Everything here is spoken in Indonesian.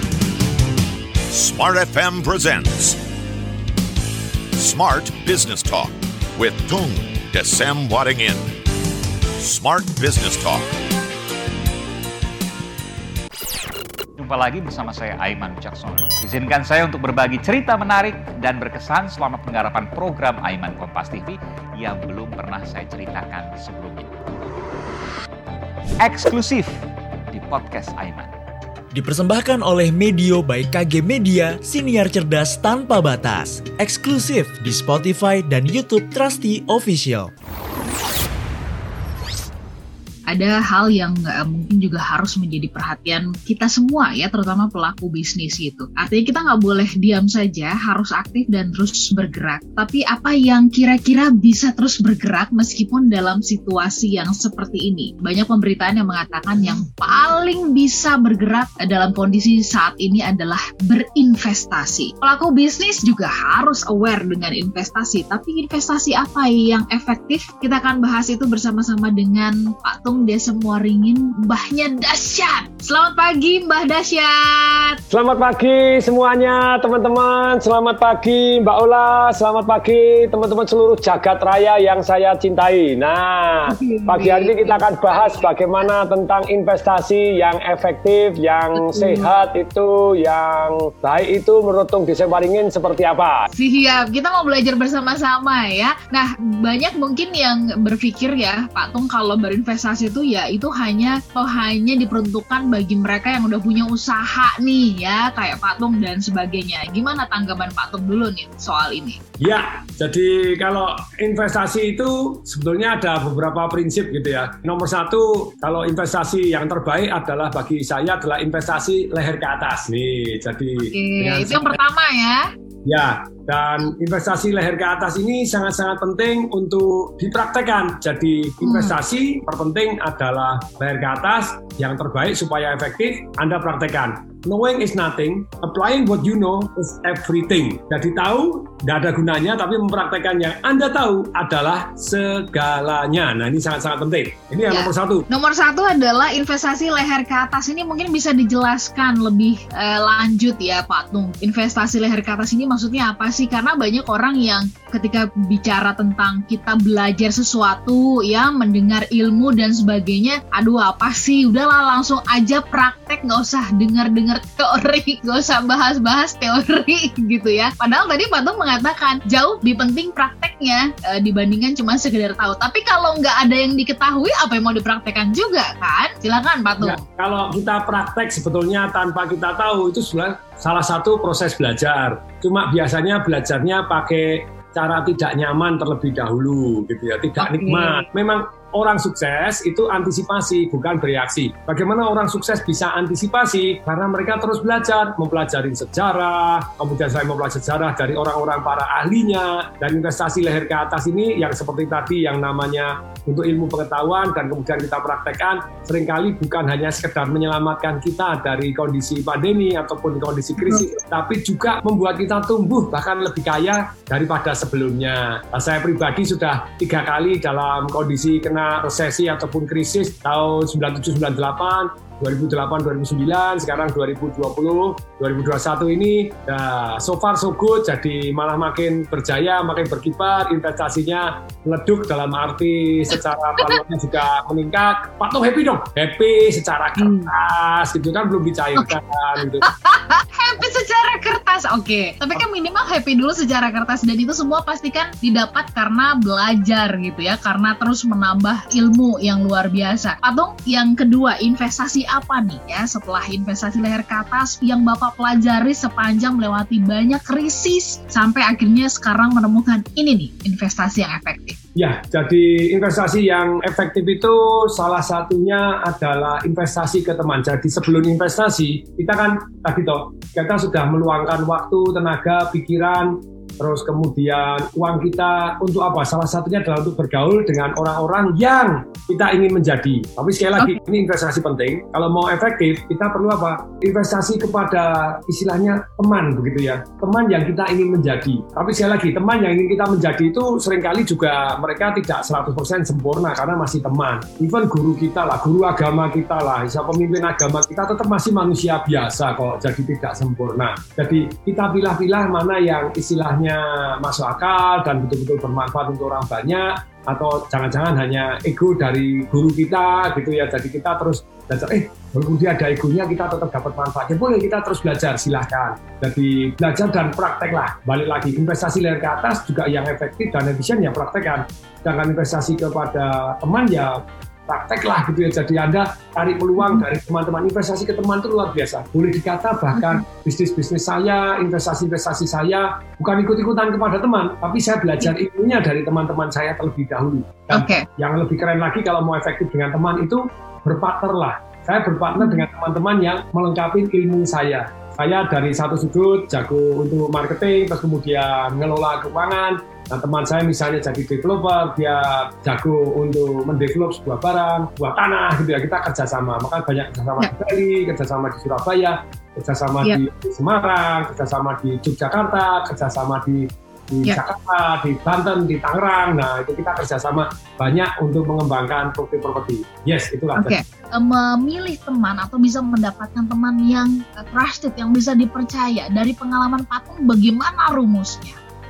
Smart FM presents Smart Business Talk with Tung Desem Waddingin. Smart Business Talk. Jumpa lagi bersama saya Aiman Wicaksono. Izinkan saya untuk berbagi cerita menarik dan berkesan selama penggarapan program Aiman Kompas TV yang belum pernah saya ceritakan sebelumnya. Eksklusif di podcast Aiman. Dipersembahkan oleh Medio by KG Media, siniar cerdas tanpa batas. Eksklusif di Spotify dan YouTube Trusty Official ada hal yang uh, mungkin juga harus menjadi perhatian kita semua ya, terutama pelaku bisnis gitu. Artinya kita nggak boleh diam saja, harus aktif dan terus bergerak. Tapi apa yang kira-kira bisa terus bergerak meskipun dalam situasi yang seperti ini? Banyak pemberitaan yang mengatakan yang paling bisa bergerak dalam kondisi saat ini adalah berinvestasi. Pelaku bisnis juga harus aware dengan investasi, tapi investasi apa yang efektif? Kita akan bahas itu bersama-sama dengan Pak Tung dia semua ringin Mbahnya dahsyat. Selamat pagi Mbah dahsyat. Selamat pagi semuanya teman-teman. Selamat pagi Mbak Ola. Selamat pagi teman-teman seluruh jagat raya yang saya cintai. Nah, pagi hari ini kita akan bahas bagaimana tentang investasi yang efektif, yang sehat itu, yang baik itu menurut Tung Waringin seperti apa? Siap, kita mau belajar bersama-sama ya. Nah, banyak mungkin yang berpikir ya, Pak Tung kalau berinvestasi itu ya itu hanya oh hanya diperuntukkan bagi mereka yang udah punya usaha nih ya kayak patung dan sebagainya. Gimana tanggapan patung dulu nih soal ini? Ya, jadi kalau investasi itu sebetulnya ada beberapa prinsip gitu ya. Nomor satu, kalau investasi yang terbaik adalah bagi saya adalah investasi leher ke atas nih. Jadi Oke, itu yang pertama ya. Ya, dan investasi leher ke atas ini sangat-sangat penting untuk dipraktekkan. Jadi investasi hmm. terpenting adalah leher ke atas yang terbaik supaya efektif Anda praktekkan. Knowing is nothing, applying what you know is everything. Jadi tahu tidak ada gunanya, tapi mempraktekkan yang Anda tahu adalah segalanya. Nah ini sangat-sangat penting. Ini yang ya. nomor satu. Nomor satu adalah investasi leher ke atas ini mungkin bisa dijelaskan lebih eh, lanjut ya Pak Tung. Investasi leher ke atas ini maksudnya apa sih? Karena banyak orang yang ketika bicara tentang kita belajar sesuatu ya, mendengar ilmu dan sebagainya, aduh apa sih? Udahlah langsung aja praktek, nggak usah dengar-dengar teori, nggak usah bahas-bahas teori gitu ya. Padahal tadi Pak Tung mengatakan jauh lebih penting prakteknya e, dibandingkan cuma sekedar tahu. Tapi kalau nggak ada yang diketahui, apa yang mau dipraktekkan juga kan? Silakan Pak Tung. Ya, kalau kita praktek sebetulnya tanpa kita tahu itu sudah salah satu proses belajar. Cuma biasanya belajarnya pakai cara tidak nyaman terlebih dahulu gitu ya, tidak okay. nikmat. Memang orang sukses itu antisipasi bukan bereaksi. Bagaimana orang sukses bisa antisipasi? Karena mereka terus belajar, mempelajari sejarah, kemudian saya mempelajari sejarah dari orang-orang para ahlinya dan investasi leher ke atas ini yang seperti tadi yang namanya untuk ilmu pengetahuan dan kemudian kita praktekkan sering kali bukan hanya sekedar menyelamatkan kita dari kondisi pandemi ataupun kondisi krisis, hmm. tapi juga membuat kita tumbuh bahkan lebih kaya daripada sebelumnya. Nah, saya pribadi sudah tiga kali dalam kondisi kena kena resesi ataupun krisis tahun 97 98 2008 2009 sekarang 2020 2021 ini ya so far so good jadi malah makin berjaya makin berkibar investasinya meleduk dalam arti secara valuanya juga meningkat Pak happy dong happy secara hmm. kertas hmm. gitu kan belum dicairkan gitu happy secara kertas oke okay. tapi kan minimal happy dulu secara kertas dan itu semua pastikan didapat karena belajar gitu ya karena terus menambah ilmu yang luar biasa Pak Tung yang kedua investasi apa nih ya setelah investasi leher ke atas yang Bapak pelajari sepanjang melewati banyak krisis sampai akhirnya sekarang menemukan ini nih investasi yang efektif? Ya, jadi investasi yang efektif itu salah satunya adalah investasi ke teman. Jadi sebelum investasi, kita kan tadi toh, kita sudah meluangkan waktu, tenaga, pikiran, terus kemudian uang kita untuk apa? Salah satunya adalah untuk bergaul dengan orang-orang yang kita ingin menjadi. Tapi sekali lagi, okay. ini investasi penting. Kalau mau efektif, kita perlu apa? Investasi kepada istilahnya teman begitu ya. Teman yang kita ingin menjadi. Tapi sekali lagi, teman yang ingin kita menjadi itu sering kali juga mereka tidak 100% sempurna karena masih teman. Even guru kita lah, guru agama kita lah, bisa pemimpin agama kita tetap masih manusia biasa kok, jadi tidak sempurna. Jadi kita pilih-pilih mana yang istilahnya masuk akal dan betul-betul bermanfaat untuk orang banyak, atau jangan-jangan hanya ego dari guru kita gitu ya. Jadi kita terus belajar eh walaupun dia ada egonya kita tetap dapat manfaatnya. Boleh kita terus belajar silahkan. Jadi belajar dan praktek lah. Balik lagi investasi leher ke atas juga yang efektif dan efisien ya praktekkan sedangkan investasi kepada teman ya praktek lah gitu ya. Jadi Anda cari peluang hmm. dari teman-teman investasi ke teman itu luar biasa. Boleh dikata bahkan hmm. bisnis-bisnis saya, investasi-investasi saya bukan ikut-ikutan kepada teman, tapi saya belajar hmm. ilmunya dari teman-teman saya terlebih dahulu. Dan okay. yang lebih keren lagi kalau mau efektif dengan teman itu berpartner lah. Saya berpartner dengan teman-teman yang melengkapi ilmu saya saya dari satu sudut jago untuk marketing, terus kemudian ngelola keuangan. Nah teman saya misalnya jadi developer, dia jago untuk mendevelop sebuah barang, sebuah tanah gitu ya. Kita kerjasama, maka banyak kerjasama ya. di Bali, kerjasama di Surabaya, kerjasama ya. di Semarang, kerjasama di Yogyakarta, kerjasama di di ya. Jakarta, di Banten, di Tangerang. Nah, itu kita kerjasama banyak untuk mengembangkan properti-properti. Yes, itulah. Oke, okay. memilih teman atau bisa mendapatkan teman yang trusted, yang bisa dipercaya dari pengalaman patung, bagaimana rumusnya?